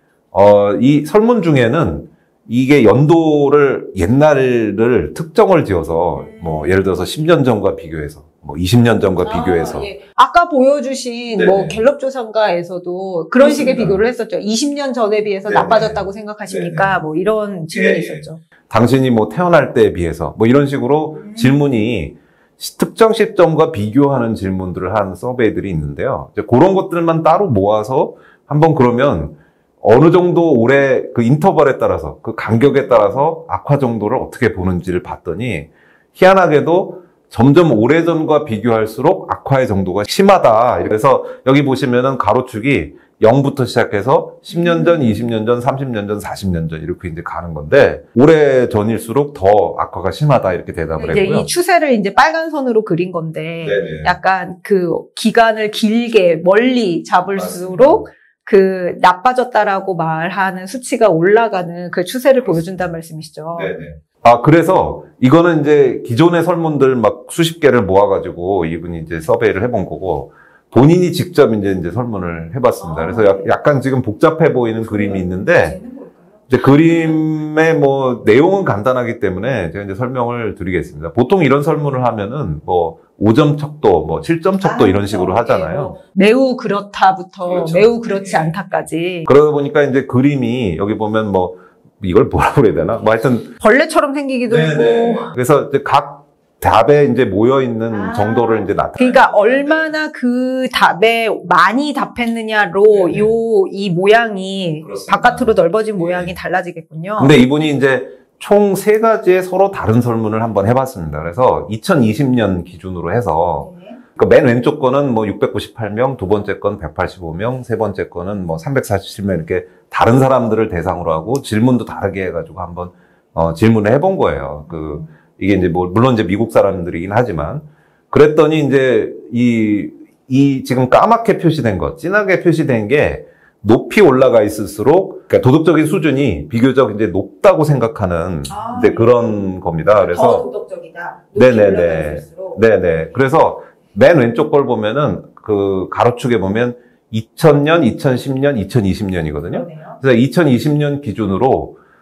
어, 이 설문 중에는 이게 연도를 옛날을 특정을 지어서 뭐 예를 들어서 10년 전과 비교해서 뭐 20년 전과 비교해서 아, 예. 아까 보여주신 네네. 뭐 갤럽 조사인가에서도 그런 식의 그렇습니다. 비교를 했었죠. 20년 전에 비해서 네네. 나빠졌다고 생각하십니까? 뭐 이런 질문이 예, 예. 있었죠. 당신이 뭐 태어날 때에 비해서 뭐 이런 식으로 질문이 시- 특정 시점과 비교하는 질문들을 한 서베이들이 있는데요. 이제 그런 것들만 따로 모아서 한번 그러면 어느 정도 올해 그 인터벌에 따라서 그 간격에 따라서 악화 정도를 어떻게 보는지를 봤더니 희한하게도 점점 오래전과 비교할수록 악화의 정도가 심하다. 그래서 여기 보시면은 가로축이 0부터 시작해서 10년 전, 20년 전, 30년 전, 40년 전 이렇게 이제 가는 건데 오래 전일수록 더 악화가 심하다 이렇게 대답을 이제 했고요. 이 추세를 이제 빨간 선으로 그린 건데 네네. 약간 그 기간을 길게 멀리 잡을수록 그 나빠졌다라고 말하는 수치가 올라가는 그 추세를 보여준다는 말씀이시죠. 네네. 아, 그래서 이거는 이제 기존의 설문들 막 수십 개를 모아가지고 이분이 이제 서베이를 해본 거고 본인이 직접 이제 이제 설문을 해봤습니다. 아, 그래서 네. 약- 약간 지금 복잡해 보이는 그림이 있는데? 이제 그림의 뭐 내용은 간단하기 때문에 제가 이제 설명을 드리겠습니다. 보통 이런 설문을 하면은 뭐 5점 척도, 뭐 7점 척도 아, 이런 식으로 네, 하잖아요. 뭐 매우 그렇다부터 그렇죠. 매우 그렇지 네. 않다까지 그러다 보니까 이제 그림이 여기 보면 뭐 이걸 뭐라고 그래야 되나? 뭐 하여튼 벌레처럼 생기기도 하고 그래서 이제 각 답에 이제 모여 있는 아. 정도를 이제 나타. 그러니까 얼마나 그 답에 많이 답했느냐로 네네. 요이 모양이 그렇습니다. 바깥으로 넓어진 네. 모양이 달라지겠군요. 근데 이분이 이제 총 세 가지의 서로 다른 설문을 한번 해봤습니다. 그래서 2020년 기준으로 해서 그맨 왼쪽 거는 뭐 698명, 두 번째 건 185명, 세 번째 거는 뭐 347명 이렇게 다른 사람들을 대상으로 하고 질문도 다르게 해가지고 한번 어, 질문을 해본 거예요. 그 이게 이제 뭐 물론 이제 미국 사람들이긴 하지만 그랬더니 이제 이, 이 지금 까맣게 표시된 것, 진하게 표시된 게 높이 올라가 있을수록 그러니까 도덕적인 수준이 비교적 이제 높다고 생각하는 아, 이제 그런 겁니다. 그래서 더 도덕적이다. 네네네. 네네. 그래서 맨 왼쪽 걸 보면은 그 가로축에 보면 2000년, 2010년, 2020년이거든요. 그래서 2020년 기준으로